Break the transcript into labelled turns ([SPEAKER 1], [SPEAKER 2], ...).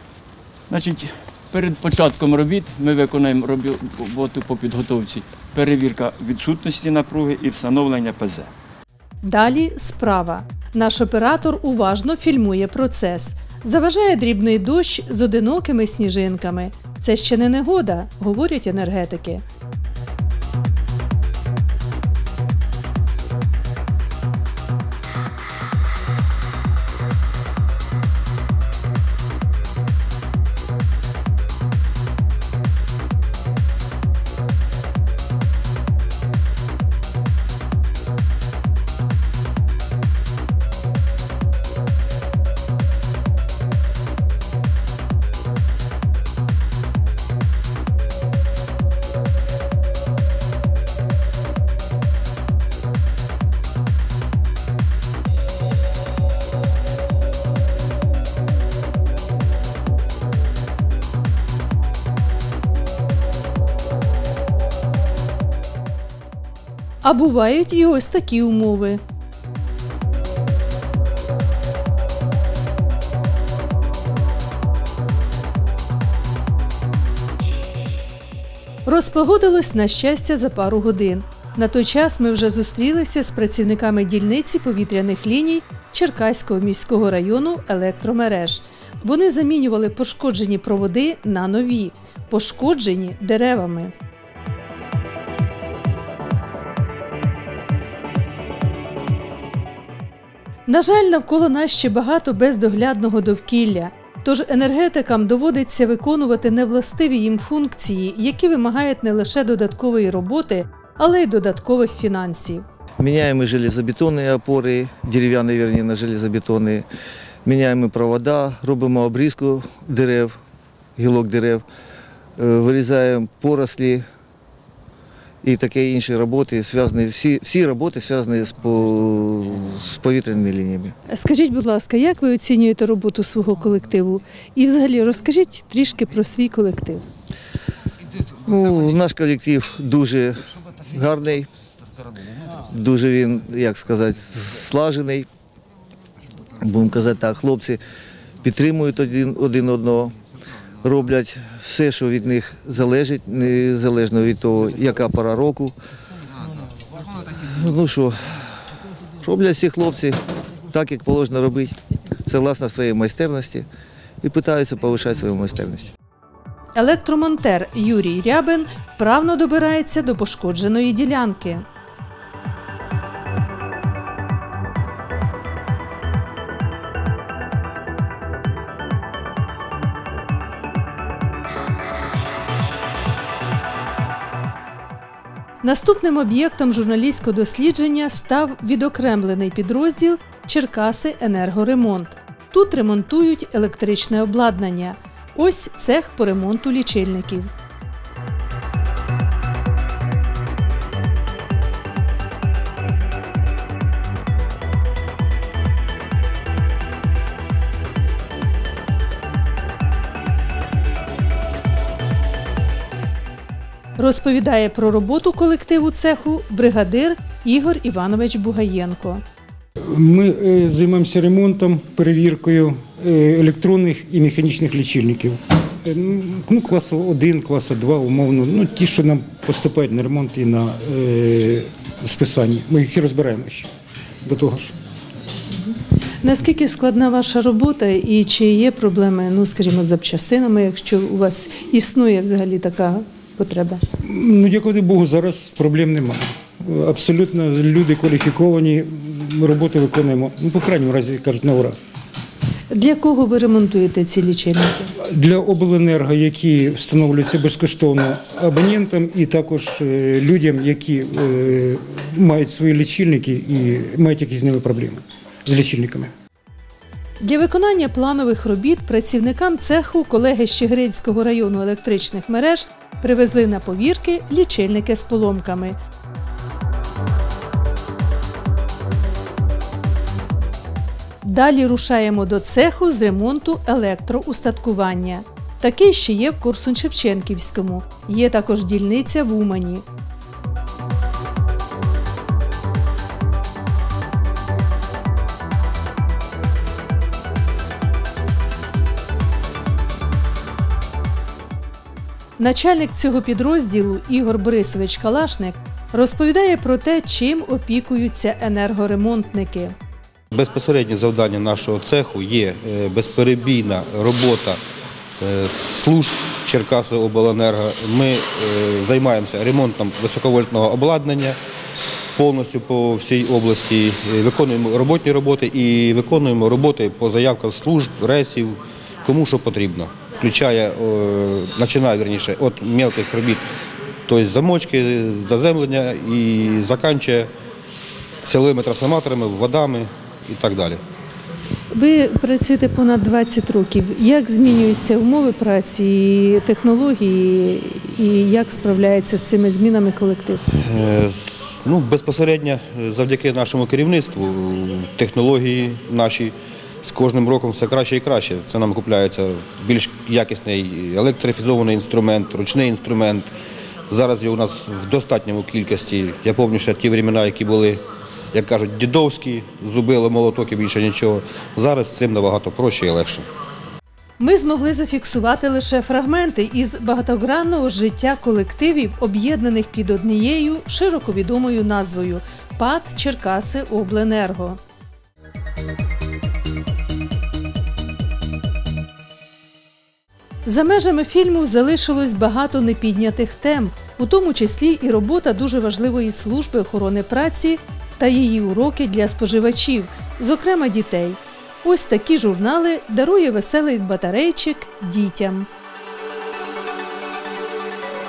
[SPEAKER 1] Значить, перед початком робіт ми виконуємо робі- роботу по підготовці перевірка відсутності напруги і встановлення ПЗ.
[SPEAKER 2] Далі справа. Наш оператор уважно фільмує процес. Заважає дрібний дощ з одинокими сніжинками. Це ще не негода, говорять енергетики. А бувають і ось такі умови. Розпогодилось на щастя за пару годин. На той час ми вже зустрілися з працівниками дільниці повітряних ліній Черкаського міського району електромереж. Вони замінювали пошкоджені проводи на нові, пошкоджені деревами. На жаль, навколо нас ще багато бездоглядного довкілля, тож енергетикам доводиться виконувати невластиві їм функції, які вимагають не лише додаткової роботи, але й додаткових фінансів.
[SPEAKER 3] Міняємо железобетонні опори, дерев'яні верні на железобетонні, міняємо провода, робимо обрізку дерев, гілок дерев, е, вирізаємо порослі і таке інші роботи, зв'язані, всі, всі роботи зв'язані з, по, з повітряними лініями.
[SPEAKER 2] Скажіть, будь ласка, як ви оцінюєте роботу свого колективу? І взагалі розкажіть трішки про свій колектив.
[SPEAKER 3] Ну, наш колектив дуже гарний, дуже він, як сказати, слажений. Будемо казати так, хлопці підтримують один, один одного, роблять все, що від них залежить, незалежно від того, яка пора року. Ну що, роблять всі хлопці так, як положено робити, согласно своїй майстерності, і намагаються повищати свою майстерність.
[SPEAKER 2] Електромонтер Юрій Рябин вправно добирається до пошкодженої ділянки. Наступним об'єктом журналістського дослідження став відокремлений підрозділ Черкаси Енергоремонт. Тут ремонтують електричне обладнання. Ось цех по ремонту лічильників. Розповідає про роботу колективу цеху бригадир Ігор Іванович Бугаєнко.
[SPEAKER 4] Ми е, займаємося ремонтом, перевіркою е, електронних і механічних лічильників. Е, Ну, класу 1, класу 2, умовно. Ну, ті, що нам поступають на ремонт і на е, списання. Ми їх і розбираємо ще до того ж.
[SPEAKER 2] Наскільки складна ваша робота і чи є проблеми, ну скажімо, з запчастинами, якщо у вас існує взагалі така потреба?
[SPEAKER 4] Ну, дякувати Богу, зараз проблем немає. Абсолютно люди кваліфіковані, ми роботу виконуємо, ну, по крайньому разі, кажуть, на ура.
[SPEAKER 2] Для кого ви ремонтуєте ці лічильники?
[SPEAKER 4] Для обленерго, які встановлюються безкоштовно абонентам, і також е, людям, які е, мають свої лічильники і мають якісь з ними проблеми з лічильниками.
[SPEAKER 2] Для виконання планових робіт працівникам цеху колеги з Щегрицького району електричних мереж привезли на повірки лічильники з поломками. Далі рушаємо до цеху з ремонту електроустаткування. Такий ще є в Корсун-Шевченківському. Є також дільниця в Умані. Начальник цього підрозділу Ігор Борисович Калашник розповідає про те, чим опікуються енергоремонтники.
[SPEAKER 5] Безпосереднє завдання нашого цеху є е, безперебійна робота е, служб Черкасиобленерго. Ми е, займаємося ремонтом високовольтного обладнання повністю по всій області. Виконуємо роботні роботи і виконуємо роботи по заявкам служб, ресів, кому що потрібно. Включає, е, починає верніше, від мелких робіт, тобто замочки, заземлення і заканчує силовими трансформаторами, водами і так далі.
[SPEAKER 2] Ви працюєте понад 20 років. Як змінюються умови праці, технології, і як справляється з цими змінами колектив?
[SPEAKER 5] Е, Ну, безпосередньо е, завдяки нашому керівництву технології наші з кожним роком все краще і краще. Це нам купляється більш якісний електрифізований інструмент, ручний інструмент. Зараз є у нас в достатньому кількості. Я пам'ятаю ще ті времена, які були, як кажуть, дідовські, зубили молоток і більше нічого. Зараз цим набагато проще і легше.
[SPEAKER 2] Ми змогли зафіксувати лише фрагменти із багатогранного життя колективів, об'єднаних під однією широко відомою назвою ПАД Черкаси Обленерго. За межами фільму залишилось багато непіднятих тем, у тому числі і робота дуже важливої служби охорони праці та її уроки для споживачів, зокрема дітей. Ось такі журнали дарує веселий батарейчик дітям.